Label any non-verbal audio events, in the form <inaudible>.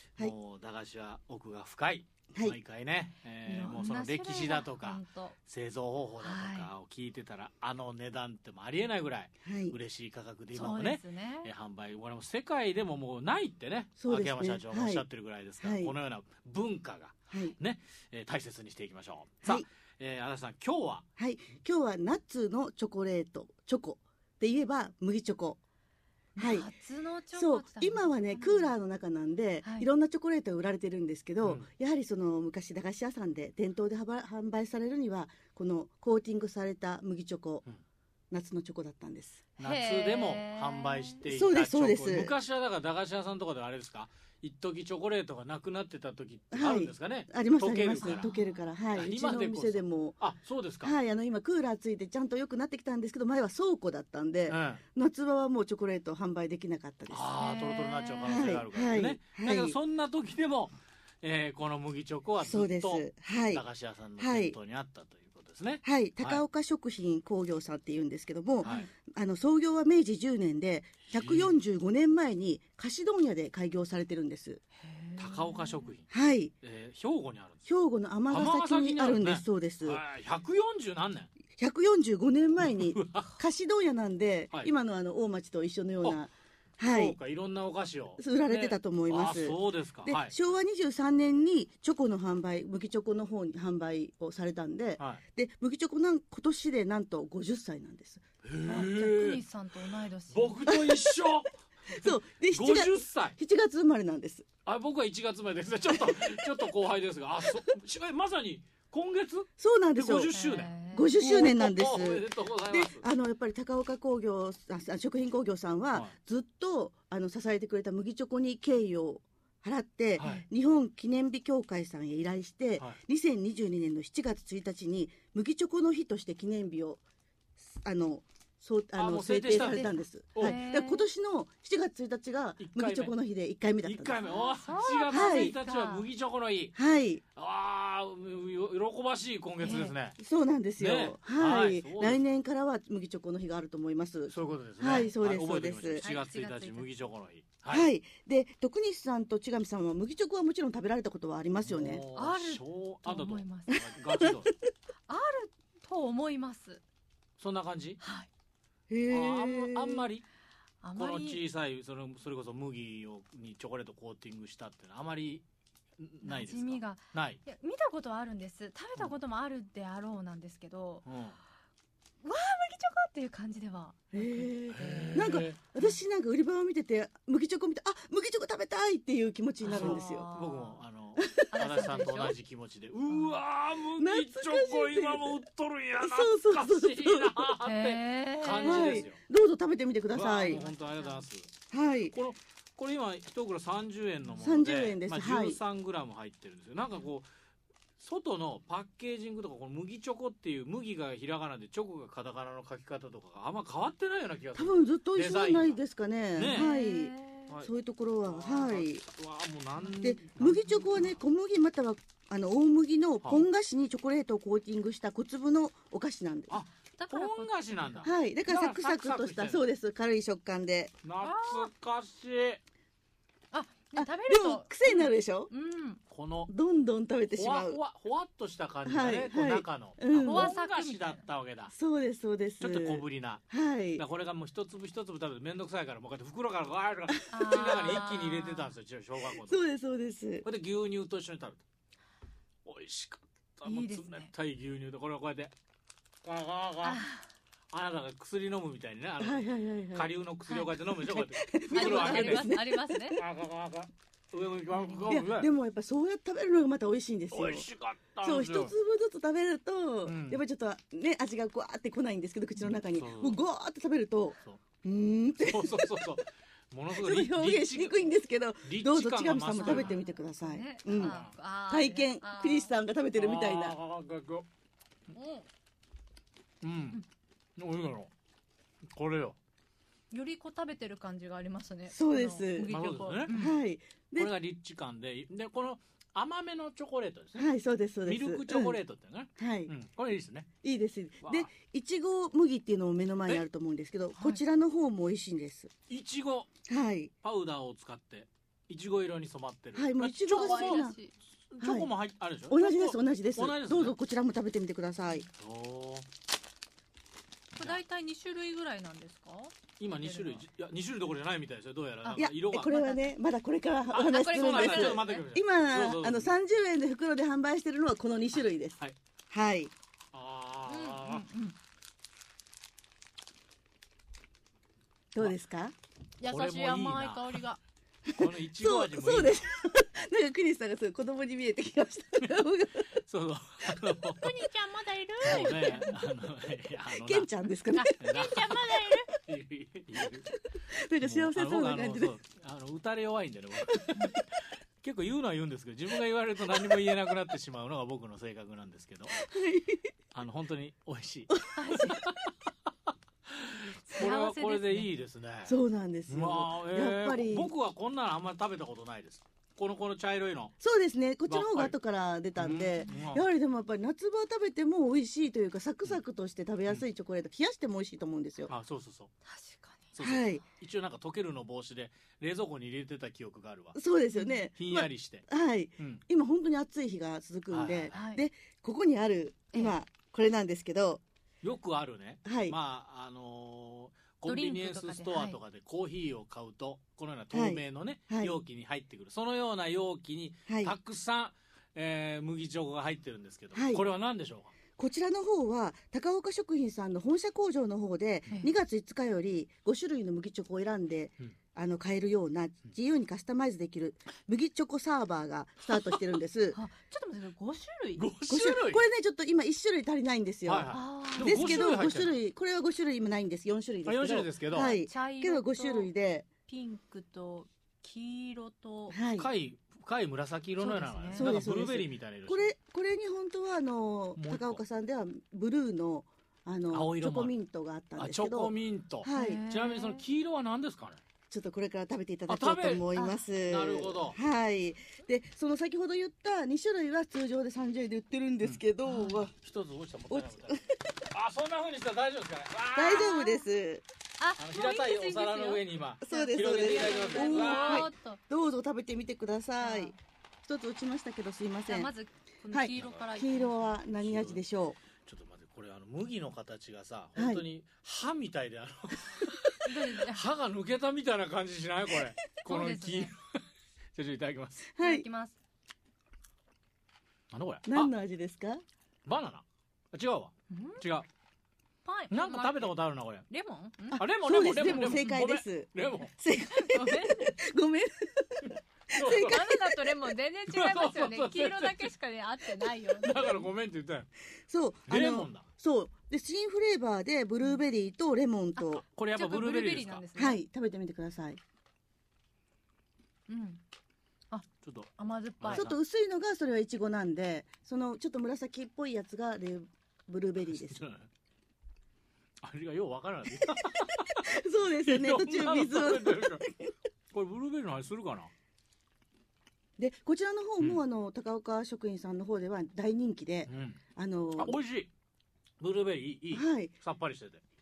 はいもう、駄菓子は奥が深い。はい毎回ね、えーいろんなもうその歴史だとか種類、が。製造方法だとかを聞いてたら、あの値段ってもありえないぐらいはい。嬉しい価格で今本も当そねうですね。えー販売これも世界でももうないってねそうです秋ね山社長もおっしゃってるぐらいですから、はいこのような文化が、はい。ねえー大切にしていきましょう、はさいあ、えー、足立さん今日ははい。今日はナッツのチョコレート、チョコ。って言えば麦チョコ。はい。夏のチョコそっうて言ったら。今はねクーラーの中なんで、はいい、ろんなチョコレートが売られてるんですけど、うんやはりその昔駄菓子屋さんで伝統で販売販売されるにはこのコーティングされた麦チョコ、うん夏のチョコだったんです夏でも販売していたそうですそうですチョコ昔はだから駄菓子屋さんとかではあれですか一時チョコレートがなくなってた時ってあるんですかね、あります溶あけりるますから溶けるからはあい、うち今のおでこそ店でもあそうですか、はいあの今クーラーついてちゃんと良くなってきたんですけど前は倉庫だったんで、うん、あ夏場はもうチョコレート販売できなかったですあートロトロになっちゃう可能性があるからね、はいはいはいだけどそんな時でも、えーこの麦チョコはずそうっですとはい駄菓子屋さんの店頭にあったということですね、はい、高岡食品工業さんっていうんですけども、はいあの創業は明治10年で145年前に菓子問屋で開業されてるんです。高岡食品、はい、えー兵庫にあるんです兵庫の尼崎にあるんです。そうです。はい140何年145年前に菓子問屋なんで、はい今のあの大町と一緒のような、はそうい、かいろんなお菓子を売られてたと思いまねすあ。そうですかで、はい、昭和23年にチョコの販売、麦チョコの方に販売をされたんで、はで麦チョコなん今年でなんと50歳なんです。い、あじゃあへクえニさんと同い年。僕と一緒 <laughs> そう、で7月50歳7月生まれなんです。あ僕は1月前ですねちょっと <laughs> ちょっと後輩ですがあそしえまさに今月そうなんでですよ。 50 50, 周年へー周年なんですお。おおめでとうございでます、あのやっぱり高岡工業さんあ食品工業さんは、はいずっとあの支えてくれた麦チョコに敬意を払って、はい日本記念日協会さんへ依頼して、は2022年の7月1日に麦チョコの日として記念日をあのそうああもうの制制定し定たさんれですたんです。おはへーい。で今年の7月1日が一回目麦チョコの日で1回目だったん1です。回目お7そう月1日は麦チョコの日はい。ああ喜ばしい今月ですね、そうなんですよ。ねははいいそうです来年からは麦チョコの日があると思います。そういうことですね。はいそうです覚えておきましょそうです7月は1い日、 7麦チョコの日。はい、で徳西さんと千上さんは麦チョコはもちろん食べられたことはありますよね。もうある小あんたとどう思いますガチドンと思います。そんな感じはい。へあえんあんまりあこまのり小さいそれそれこそ麦をにチョコレートコーティングしたっていうのはあまりんない馴です染みかが。ない、いや見たことはあるんです。食べたこともあるであろうなんですけど、うん麦チョコっていう感じでは。へえへーなんか私なんか売り場を見てて麦チョコ見てあ麦チョコ食べたいっていう気持ちになるんですよ。あー僕もあのあら足立さんと同じ気持ちでうわー麦チョコ今も売っとるんやそうそうそう懐かしいなそうーっでしょてへー感じですよ、どうぞ食べてみてくださういわーもう。本当ありがとうございますはい。このこれ今一袋三十円のもので、 30円ですまあはい十三グラム入ってるんですよ。なんかこう外のパッケージングとかこの麦チョコっていう麦がひらがなでチョコがカタカナの書き方とかがあんま変わってないような気がす多る。分ずっと一緒じゃないですかデね。ザインはへい。ーはいそういうところはあはーい。。うわあもうなんで麦チョコはね小麦またはあの大麦のはポン菓子にチョコレートをコーティングした小粒のお菓子なんです。あだポからこン菓子なんだ。はい、だからだサかクらササクサククとししてたるそうです軽い食感で懐かしい。あ、ね食べるでもと。癖になるでしょうん。このどんどん食べてしほわまほうわほわっとした感じがはねい、こうはい中の。うんあポン菓子だったわけだ。そうですそうですちょっと小ぶりな。はだいからこれがもう一粒一粒食べてめんどくさいからもうこうやって袋からわーっとあ口の中に一気に入れてたんですよ小学校の時そうですそうですこれで牛乳と一緒に食べた美味しかったもうい冷いですねたい牛乳でこれをこうやってガーガーガーああなたが薬飲むみたいにねあはいの、はいはいは下い流の薬をこうやって飲むでしょこうやってあり袋をますあ開けりてますありますね。ガーガーガーガー上向きガーガいーガやーでもやっぱそうやって食べるのがまた美味しいんですよ美味しかったそんうです一よ粒ずつ食べると、うんやっぱりちょっとね味がわーってこないんですけど口の中に、そうもうゴーって食べるとそううーんってそうそうそうそうものすごいリ表現しにくいんですけどリッチどうぞ千感上が増さんもす食べてみてください、ねうん、ああ体験あクリスさんが食べてるみたいあーなガーガーガーううんん。おいしいだろ。これよ。よりこう食べてる感じがありますね。そうですこの麦チョコなるほどうんはい。これがリッチ感ででこの甘めのチョコレートですね、はい、そうです、そうです。ミルクチョコレートってね、うん。はい、うんこれいいですねいいです。でわあ、いちご麦っていうのも目の前にあると思うんですけど、いこちらの方も美味しいんです。いちごはい。パウダーを使っていちご色に染まってる、はいもうあチョコいちごが好きなもチョコも入っあるでしょ同じです、チョコ同じです。同じですねどうぞこちらも食べてみてください。おーこれ大体二種類ぐらいなんですか？今2種類じいや2種類どころじゃないみたいですよどうやらなんあかいや、色がこれはね、まだこれからおあ話しするそうんなんでですすちょっと待ってください今、どうぞどうぞあの三十円で袋で販売してるのはこの二種類です。はい。はい。あうんうんー、うん。どうですか。これ優もしいいいな甘い香 <laughs> りが。このいちごそう、味もいいそうです。 <laughs> なんかクリスさんがすごい子供に見えてきました。 <laughs> そうそうくにちゃんまだいる？あのもうねあのいやあのなケンちゃんですかね。くにちゃんまだいる？いるいるいるなんか幸せそうな感じでもう。あの僕あのそうあの打たれ弱いんでね僕 <laughs> 結構言うのは言うんですけど自分が言われると何も言えなくなってしまうのが僕の性格なんですけどあの本当に美味しい <laughs> これはこれでいい。いですねそうなんですよ。まあ、えーやっぱり。僕はこんなのあんまり食べたことないですこのこの茶色いのそうですね。こっちの方が後から出たんで。うんうんやはりでもやっぱり夏場食べても美味しいというかサクサクとして食べやすいチョコレート冷やしても美味しいと思うんですよ。あそうそうそう確かそうそうはい、一応なんか溶けるの帽子で冷蔵庫に入れてた記憶があるわそうですよね。ひんやりして、まあはい、うん今本当に暑い日が続くんはいはいで、に。はい。でここにある今これなんですけど、よくあるねはい、まああのーコドンリビンニエクンとかススでトアはいとかでコーヒーを買うとこのような透明のね、はいはい容器に入ってくるそのような容器にはい、たくさん、えー麦チョコが入ってるんですけど、はいこれは何でしょうかこちらの方は高岡食品さんの本社工場の方でええ2月5日より5種類の麦チョコを選んで、うんあの買えるような自由にカスタマイズできる麦チョコサーバーがスタートしてる <laughs> んですあ、ちょっと待ってください、五種類。 5五種類これねちょっと今1種類足りないんですよ、はいはあであ。もですけど5 5種種類類これは5種類今ないんです4種類ですけど4種類ですけど、はい茶色けどと5種類で、ピンクと黄色と。はい、深い深い紫色のようなのがねそうなでんすかブねルーベリーみたいな色これこれに本当はあのう一個高岡さんではブルーのあ青のチ色もあョコるミントがあったんあですチけョコどミント、はいへーちなみにその黄色は何ですかねちょっとこれから食べていただこうと思いあます。食べなるほどはい。で、その先ほど言った2種類は通常で30円で売ってるんですけど、うんわ一つ落ちたもったいないみたいなあそんな風にしたら大丈夫ですかねわー大丈夫です。ああの、もう平いたいいおです皿の上に。に今そうです、そう広げてでいただきす。ますねおーわーはいっと。どうぞ食べてみてくださはいい。一つ落ちましたけどすいまじせゃあん。まずこの黄色からいきます黄色は何味でしょちょっと待ってこれあの麦の形がさい本当に歯みたい <laughs> で、あどれの歯が抜けたみたいな感じしないこ <laughs> れこそうのです黄色、ね <laughs> ちょっといただきますう。ははいただいき。ますなんだこれ何あの味ですかバナナあ違うわん違うパイなんか食べたことあるなこれレモンんあレモンそレうモンレモンレです、でモもン正解です。ごめんレモン正解。ごめんごめん。そう正バナナとレモン全然違いますよねそうそうそう黄色だけしかね合ってないよ <laughs> だからごめんって言ったよそう、あレモのン、だそう。で、新フレーバーでブルーベリーとレモンと、これやっぱちょブっとルーベリーですなかんですねはい、食べてみてください。うんちょっと甘酸っぱいちょっと薄いのがそれはイチゴなんで、そのちょっと紫っぽいやつがレブルーベリーです。ちょっと味がようわからない <laughs> そうですよね。 <laughs> 途中水を。これブルーベリーの味するかなで、こちらの方うも、んあの高岡食品さんの方では大人気で、うんあのあ美味しいブルーベリーいいいいはい、さっぱりしてて